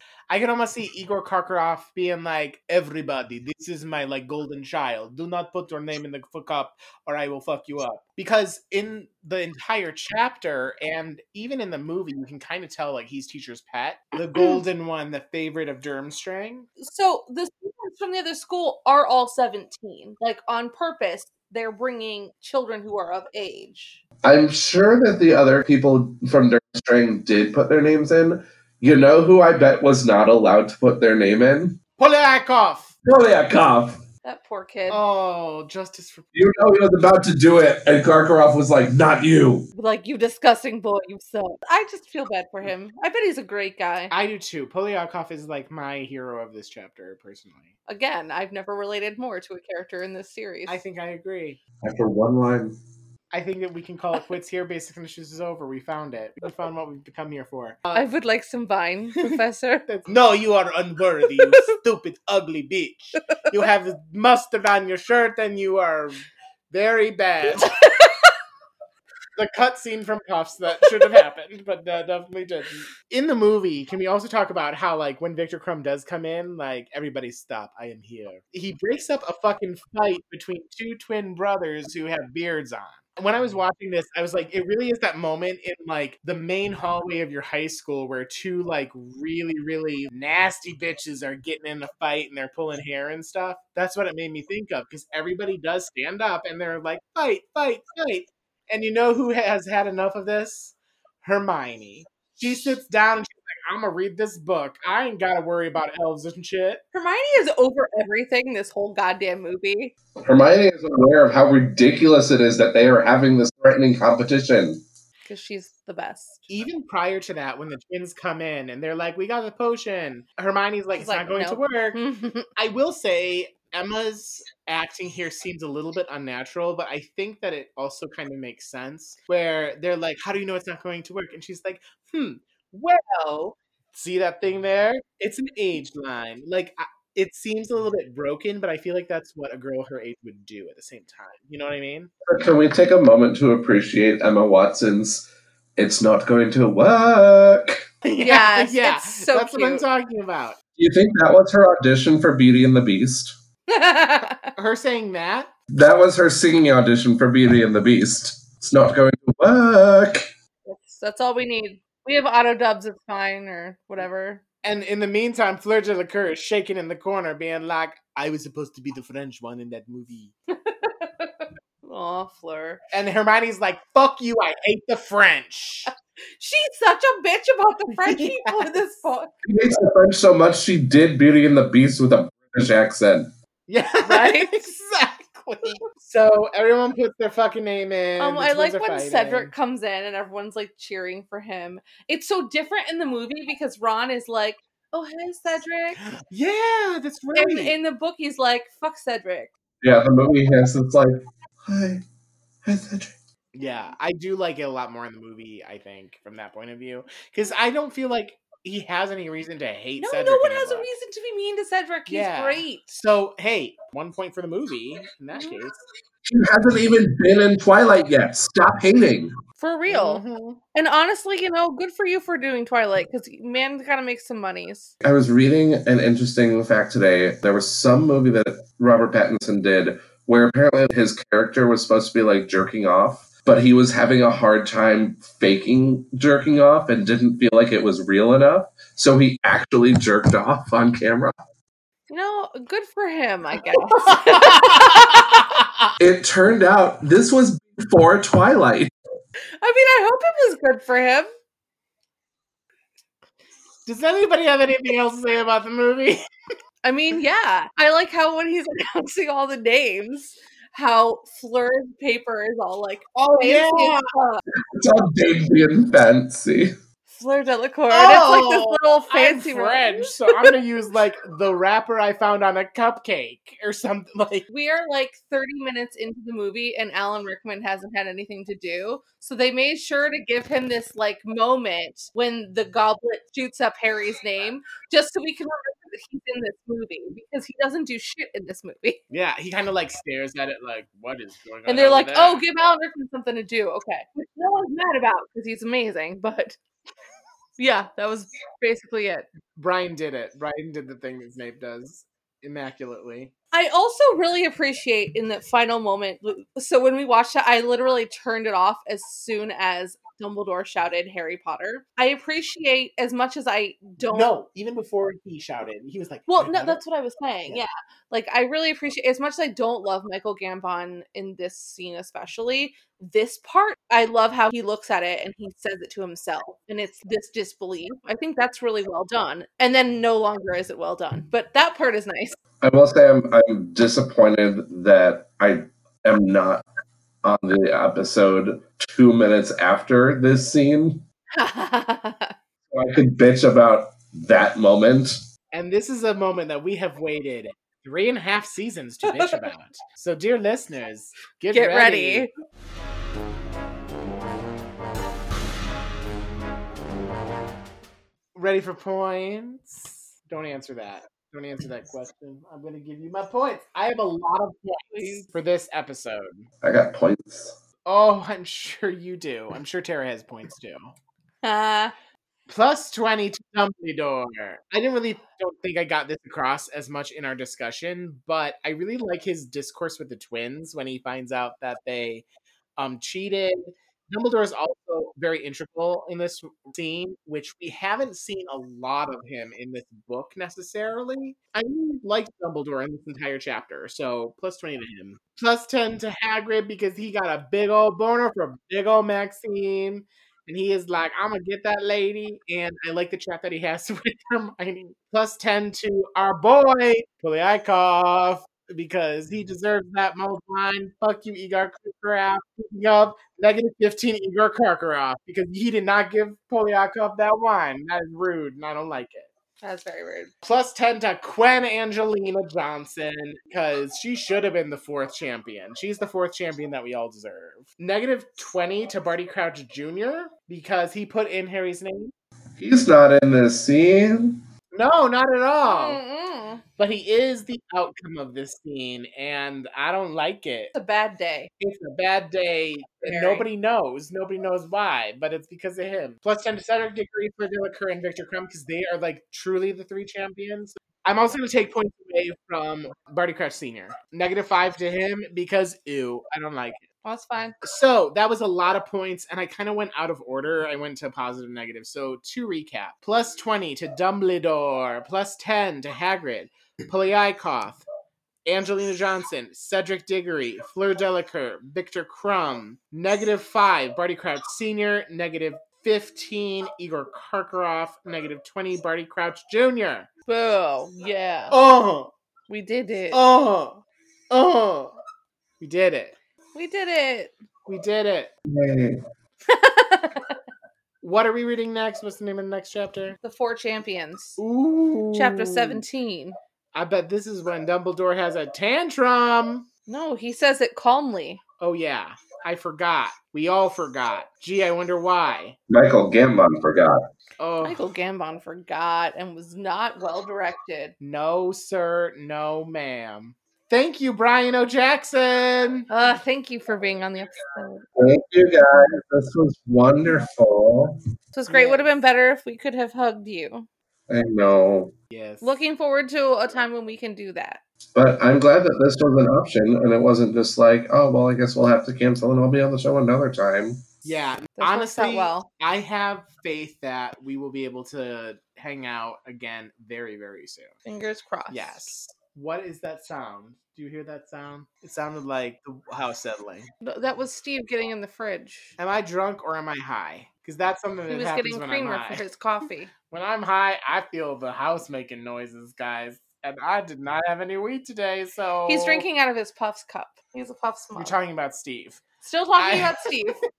I can almost see Igor Karkaroff being like, everybody, this is my like golden child. Do not put your name in the fuck up or I will fuck you up. Because in the entire chapter and even in the movie, you can kind of tell like he's teacher's pet. The golden one, the favorite of Durmstrang. So the students from the other school are all 17. Like on purpose, they're bringing children who are of age. I'm sure that the other people from Durmstrang did put their names in. You know who I bet was not allowed to put their name in? Polyakov! Polyakov. That poor kid. Oh, justice for You know he was about to do it, and Karkaroff was like, not you. like you disgusting boy you suck i just feel bad Mm. for him i bet he's a great guy I do too. Polyakov is like my hero of this chapter, personally. again i've never related more to a character in this series I think I agree. After one line. I think that we can call it quits here. Basic Conditions is over. We found it. We found what we've come here for. i would like some vine professor no, you are unworthy, you stupid, ugly bitch. You have mustard on your shirt and you are very bad. the cutscene from Puffs that should have happened, but that definitely didn't. In the movie, can we also talk about how, like, when Victor Crumb does come in, like, everybody stop, I am here. He breaks up a fucking fight between two twin brothers who have beards on. When I Um was watching this, I was like, it really is that moment in like the main hallway of your high school where two like really, really nasty bitches are getting in a fight and they're pulling hair and stuff. That's what it made me think of because everybody does stand up and they're like, fight, fight, fight. And you know who has had enough of this? Hermione. She sits down and she's like, I'm gonna read this book. I ain't gotta worry about elves and shit. hermione is over everything this whole goddamn movie Hermione is aware of how ridiculous it is that they are having this threatening competition. because she's the best Even prior to that, when the twins come in and they're like, We got the potion, Hermione's like, It's She's not like, going to "Nope." work. i I will say Emma's acting here seems a little bit unnatural, but I think that it also kind of makes sense where they're like, How do you know it's not going to work? And she's like, Hmm, well, see that thing there? It's an age line. Like, I, it seems a little bit broken, but I feel like that's what a girl her age would do at the same time. You know what I mean? Can we take a moment to appreciate Emma Watson's It's Not Going to Work? Yes, it's so that's what I'm cute. talking about. Do you think that was her audition for Beauty and the Beast? Her saying that, That was her singing audition for Beauty and the Beast. It's not going to work. that's, that's all we need we have auto dubs it's fine Mm. or whatever And in the meantime, Fleur Delacour is shaking in the corner, being like, I was supposed to be the French one in that movie. oh fleur And Hermione's like, fuck you, I hate the French. she's such a bitch about the french people in this book She hates the French so much she did Beauty and the Beast with a British accent. Yeah, Right? exactly. So everyone puts their fucking name in. Um, the I twins like are when fighting. Cedric comes in and everyone's like cheering for him. It's so different in the movie because Ron is like, "Oh hey Cedric," Yeah, that's right. and in the book he's like, "Fuck Cedric." Yeah, the movie has it's like, hi, hi, Cedric. yeah, I do like it a lot more in the movie. I think from that point of view, because I don't feel like he has any reason to hate No, Cedric. no one in the has a book. reason to be mean to Cedric. He's Yeah. great. So hey, one point for the movie in that case. She hasn't even been in Twilight yet. Stop hating. For real. Mhm. And honestly, you know, good for you for doing Twilight because man gotta make some monies. I was reading an interesting fact today. There was some movie that Robert Pattinson did where apparently his character was supposed to be like jerking off, but he was having a hard time faking jerking off and didn't feel like it was real enough. So he actually jerked off on camera. You know, good for him, I guess. Mm-hmm. It turned out this was before Twilight. I mean, I hope it was good for him. Does anybody have anything else to say about the movie? I mean, yeah. I like how when he's announcing all the names, how Fleur's paper is all like, Oh yeah. It's all dainty and fancy. Fleur Delacour. and it's like Oh, this little I'm fancy one. French, so I'm gonna use like the wrapper I found on a cupcake or something like. We are like 30 minutes into the movie, and Alan Rickman hasn't had anything to do. So they made sure to give him this like moment when the goblet shoots up Harry's name, just so we can remember that he's in this movie because he doesn't do shit in this movie. Yeah, he kind of like stares at it like, "What is going on?" And they're over like, there? oh, give Alan Rickman something to do. Okay. Which no one's mad about because he's amazing, but. Yeah, that was basically it. Brian did it. Brian did the thing that Snape does immaculately. I also really appreciate in that final moment. So when we watched it, I literally turned it off as soon as Dumbledore shouted Harry Potter. I appreciate as much as I don't. No, even before he shouted, he was like, Well, "Harry no, Potter?" that's what I was saying. Yeah. Yeah. Like, I really appreciate as much as I don't love Michael Gambon in this scene, especially this part. I love how he looks at it and he says it to himself, and it's this disbelief. I think that's really well done. And then no longer is it well done, but that part is nice. I will say I'm I'm disappointed that I am not on the episode two minutes after this scene. I could bitch about that moment. And this is a moment that we have waited three and a half seasons to bitch about. So, dear listeners, get, Get ready. ready. Ready for points? Don't answer that. Don't answer that question. I'm going to give you my points. I have a lot of points for this episode. I got points. Oh, I'm sure you do. I'm sure Tara has points too. Uh, Plus 20 to Dumbledore. I didn't really don't think I got this across as much in our discussion, but I really like his discourse with the twins when he finds out that they um cheated. Dumbledore is also very integral in this scene, which we haven't seen a lot of him in this book necessarily. I really liked Dumbledore in this entire chapter, so plus 20 to him. Plus 10 to Hagrid because he got a big old boner for big old Maxine and he is like, "I'm gonna get that lady." And I like the chat that he has with Hermione. Plus ten to our boy Polyakov because he deserves that most line. Fuck you, Igor Karkaroff. Speaking of negative fifteen, Igor Karkaroff because he did not give Polyakov that wine. That is rude, and I don't like it. That's very rude. Plus ten to Quen Angelina Johnson because she should have been the fourth champion. She's the fourth champion that we all deserve. Negative twenty to Barty Crouch Jr. because he put in Harry's name. He's not in this scene. No, not at oh. Mm. all. Mm-mm. But he is the outcome of this scene, and I don't like it. It's a bad day. It's a bad day. and Very. Nobody knows. Nobody knows why, but it's because of him. Plus 10 to Cedric Diggory, Fleur Delacour, and Victor Crumb because they are like truly the three champions. I'm also going to take points away from Barty Crouch Sr. Negative five to him because, ew, I don't like it. Well, it's fine. So that was a lot of points, and I kind of went out of order. I went to positive negative. So to recap, plus 20 to Dumbledore, plus 10 to Hagrid, Polyakov, Angelina Johnson, Cedric Diggory, Fleur Delacour, Victor Crumb, negative 5, Barty Crouch Sr., negative 15, Igor Karkaroff, negative 20, Barty Crouch Jr. Boo. Yeah. Oh, We did it. oh, oh. We did it. We did it. We did it. Yay. What are we reading next? What's the name of the next chapter? The Four Champions. Ooh. Chapter 17. I bet this is when Dumbledore has a tantrum. No, he says it calmly. Oh, yeah. I forgot. We all forgot. Gee, I wonder why. Michael Gambon forgot. Oh, Michael Gambon forgot and was not well directed. no, sir. No, ma'am. Thank you, Brian O. Jackson. Uh, thank you for being on the episode. Thank you guys. This was wonderful. This was great. Yeah. Would have been better if we could have hugged you. I know. Yes. Looking forward to a time when we can do that. But I'm glad that this was an option and it wasn't just like, oh, well, I guess we'll have to cancel and I'll be on the show another time. Yeah. This works out honestly, well. I have faith that we will be able to hang out again very, very soon. Fingers crossed. Yes. What is that sound? Do you hear that sound? It sounded like the house settling. Th- That was Steve getting in the fridge. Am I drunk or am I high? Because that's something He that was happens getting when I'm creamer high. for his coffee. When I'm high, I feel the house making noises, guys. And I did not have any weed today, so He's drinking out of his Puffs cup. He's a Puffs We're mug. talking about Steve. Still talking I- about Steve.